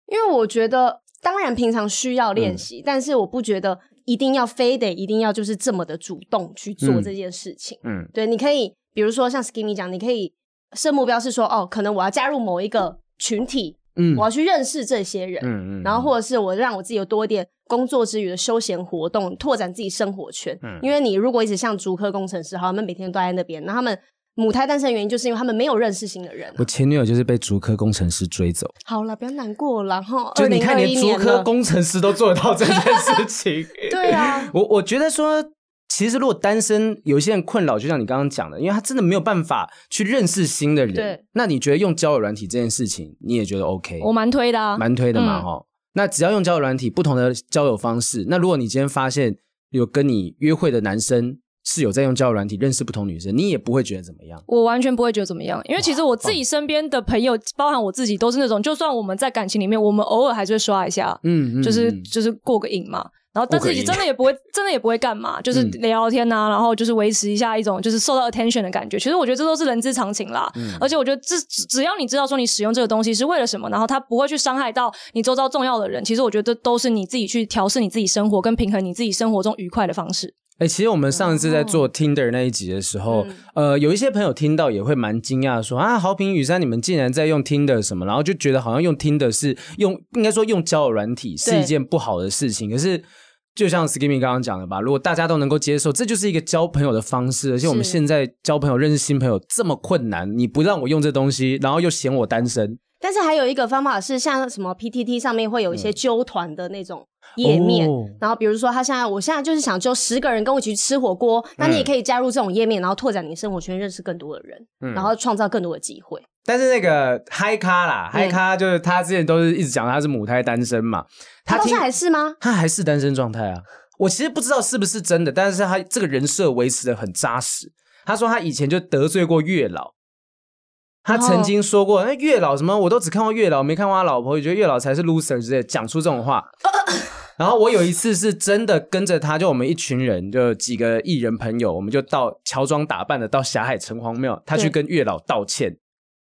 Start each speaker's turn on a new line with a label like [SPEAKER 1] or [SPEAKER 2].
[SPEAKER 1] 因为我觉得，当然平常需要
[SPEAKER 2] 嗯
[SPEAKER 1] 练习，但是我不觉得一定要非得一定要就是这么的主动去做
[SPEAKER 2] 嗯
[SPEAKER 1] 这件事情。
[SPEAKER 2] 嗯，
[SPEAKER 1] 对，你可以比如说像 Skimmy 讲，你可以设目标是说，哦，可能我要加入某一个群体，
[SPEAKER 2] 嗯
[SPEAKER 1] 我要去认识这些人，
[SPEAKER 2] 嗯嗯
[SPEAKER 1] 然后或者是我让我自己有多一点工作之余的休闲活动，拓展自己生活圈。
[SPEAKER 2] 嗯
[SPEAKER 1] 因为你如果一直像竹科工程师，好，他们每天都待在那边，那他们母胎单身的原因就是因为他们没有认识新的人啊、
[SPEAKER 2] 我前女友就是被竹科工程师追走，
[SPEAKER 1] 好了，不要难过了哈。
[SPEAKER 2] 就你看连
[SPEAKER 1] 2021
[SPEAKER 2] 竹
[SPEAKER 1] 年
[SPEAKER 2] 科
[SPEAKER 1] 了
[SPEAKER 2] 工程师都做得到这件事 情。
[SPEAKER 1] 对啊，
[SPEAKER 2] 我我觉得说，其实如果单身，有一些人困扰，就像你刚刚讲的，因为他真的没有办法去认识新的人。
[SPEAKER 1] 对，
[SPEAKER 2] 那你觉得用交友软体这件事情，你也觉得 OK？
[SPEAKER 3] 我蛮推的啊，
[SPEAKER 2] 蛮推的嘛，
[SPEAKER 3] 嗯
[SPEAKER 2] 哈、那只要用交友软体，不同的交友方式。那如果你今天发现有跟你约会的男生是有在用交友软体认识不同女生，你也不会觉得怎么样。
[SPEAKER 3] 我完全不会觉得怎么样，因为其实我自己身边的朋友，包含我自己，都是那种，就算我们在感情里面，我们偶尔还是会刷一下，
[SPEAKER 2] 嗯，嗯
[SPEAKER 3] 就是
[SPEAKER 2] 嗯
[SPEAKER 3] 就是过个瘾嘛。然后，但
[SPEAKER 2] 过
[SPEAKER 3] 是
[SPEAKER 2] 个瘾
[SPEAKER 3] 也真的也不会，真的也不会干嘛，就是
[SPEAKER 2] 嗯
[SPEAKER 3] 聊聊天呐、然后就是维持一下一种就是受到 attention 的感觉。其实我觉得这都是人之常情啦。
[SPEAKER 2] 嗯
[SPEAKER 3] 而且我觉得这只只要你知道说你使用这个东西是为了什么，然后它不会去伤害到你周遭重要的人，其实我觉得都是你自己去调试你自己生活跟平衡你自己生活中愉快的方式。
[SPEAKER 2] 哎、其实我们上一
[SPEAKER 1] 哦
[SPEAKER 2] 次在做 Tinder 那一集的时候，
[SPEAKER 1] 嗯
[SPEAKER 2] 呃，有一些朋友听到也会蛮惊讶，说啊，豪平、雨珊，你们竟然在用 Tinder 什么，然后就觉得好像用 Tinder 是用，应该说用交友软体是
[SPEAKER 1] 对
[SPEAKER 2] 一件不好的事情。可是就像 Skimmy 刚刚讲的吧，如果大家都能够接受，这就是一个交朋友的方式。而且我们
[SPEAKER 1] 是
[SPEAKER 2] 现在交朋友、认识新朋友这么困难，你不让我用这东西，然后又嫌我单身，
[SPEAKER 1] 但是还有一个方法是，像什么 PTT 上面会有一些揪团的那种页
[SPEAKER 2] 嗯
[SPEAKER 1] 面，
[SPEAKER 2] 哦
[SPEAKER 1] 然后比如说他现在，我现在就是想揪十个人跟我一起去吃火锅，那你也可以加入这种页面，然后拓展你的生活圈，认识更多的人，
[SPEAKER 2] 嗯
[SPEAKER 1] 然后创造更多的机会。
[SPEAKER 2] 但是那个嗨咖啦，嗨咖就是他之前都是一直讲他是母胎单身嘛，
[SPEAKER 1] 他到
[SPEAKER 2] 听
[SPEAKER 1] 现在还是吗？
[SPEAKER 2] 他还是单身状态啊。我其实不知道是不是真的，但是他这个人设维持的很扎实。他说他以前就得罪过月老，他曾经说过，那月老什么我都只看过月老，没看过他老婆，也觉得月老才是 loser 之类的，讲出这种 话。然后我有一次是真的跟着他，就我们一群人，就几个艺人朋友，我们就到乔装打扮的到霞海城隍庙，他去
[SPEAKER 1] 对
[SPEAKER 2] 跟月老道歉，